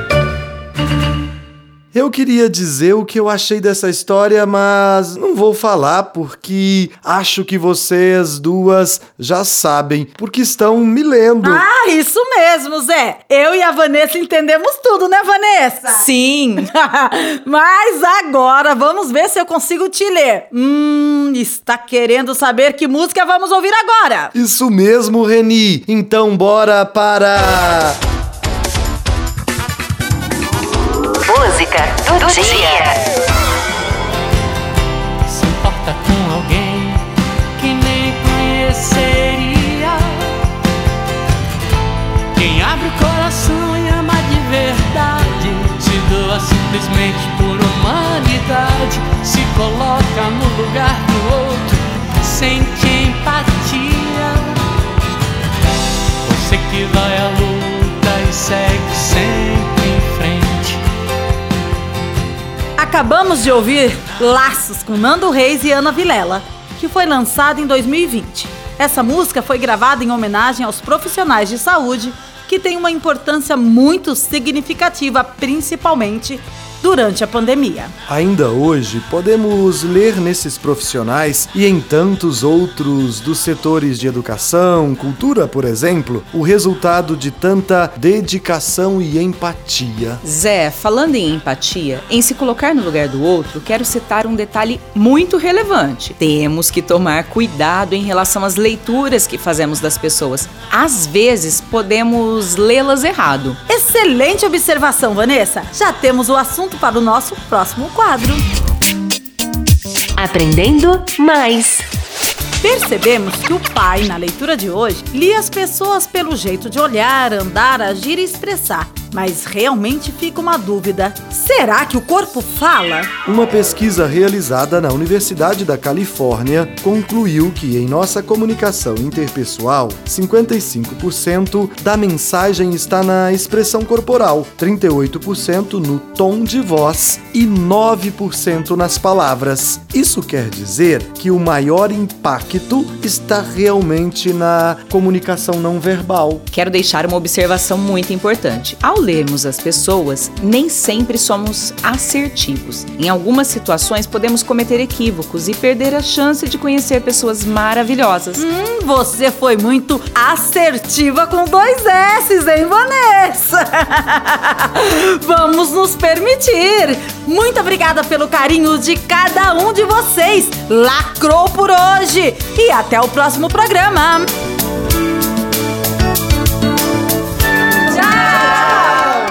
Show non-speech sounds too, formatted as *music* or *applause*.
Eu queria dizer o que eu achei dessa história, mas não vou falar porque acho que vocês duas já sabem, porque estão me lendo. Ah, isso mesmo, Zé. Eu e a Vanessa entendemos tudo, né, Vanessa? Sim. *laughs* mas agora vamos ver se eu consigo te ler. Hum, está querendo saber que música vamos ouvir agora? Isso mesmo, Reni. Então bora para música do, do dia. dia. Se importa com alguém que nem conheceria. Quem abre o coração e ama de verdade. Se doa simplesmente por humanidade. Se coloca no lugar do outro. Sente empatia. Você que vai à luta e segue sempre Acabamos de ouvir Laços com Nando Reis e Ana Vilela, que foi lançado em 2020. Essa música foi gravada em homenagem aos profissionais de saúde que têm uma importância muito significativa, principalmente durante a pandemia. Ainda hoje, podemos ler nesses profissionais e em tantos outros dos setores de educação, cultura, por exemplo, o resultado de tanta dedicação e empatia. Zé, falando em empatia, em se colocar no lugar do outro, quero citar um detalhe muito relevante. Temos que tomar cuidado em relação às leituras que fazemos das pessoas. Às vezes, podemos lê-las errado. Excelente observação, Vanessa. Já temos o assunto para o nosso próximo quadro. Aprendendo mais. Percebemos que o pai, na leitura de hoje, lia as pessoas pelo jeito de olhar, andar, agir e expressar. Mas realmente fica uma dúvida: será que o corpo fala? Uma pesquisa realizada na Universidade da Califórnia concluiu que em nossa comunicação interpessoal, 55% da mensagem está na expressão corporal, 38% no tom de voz e 9% nas palavras. Isso quer dizer que o maior impacto está realmente na comunicação não verbal. Quero deixar uma observação muito importante. Ao lermos as pessoas, nem sempre somos assertivos. Em algumas situações, podemos cometer equívocos e perder a chance de conhecer pessoas maravilhosas. Hum, você foi muito assertiva com dois S's, hein, Vanessa? *laughs* Vamos nos permitir. Muito obrigada pelo carinho de cada um de vocês. Lacrou por hoje. E até o próximo programa.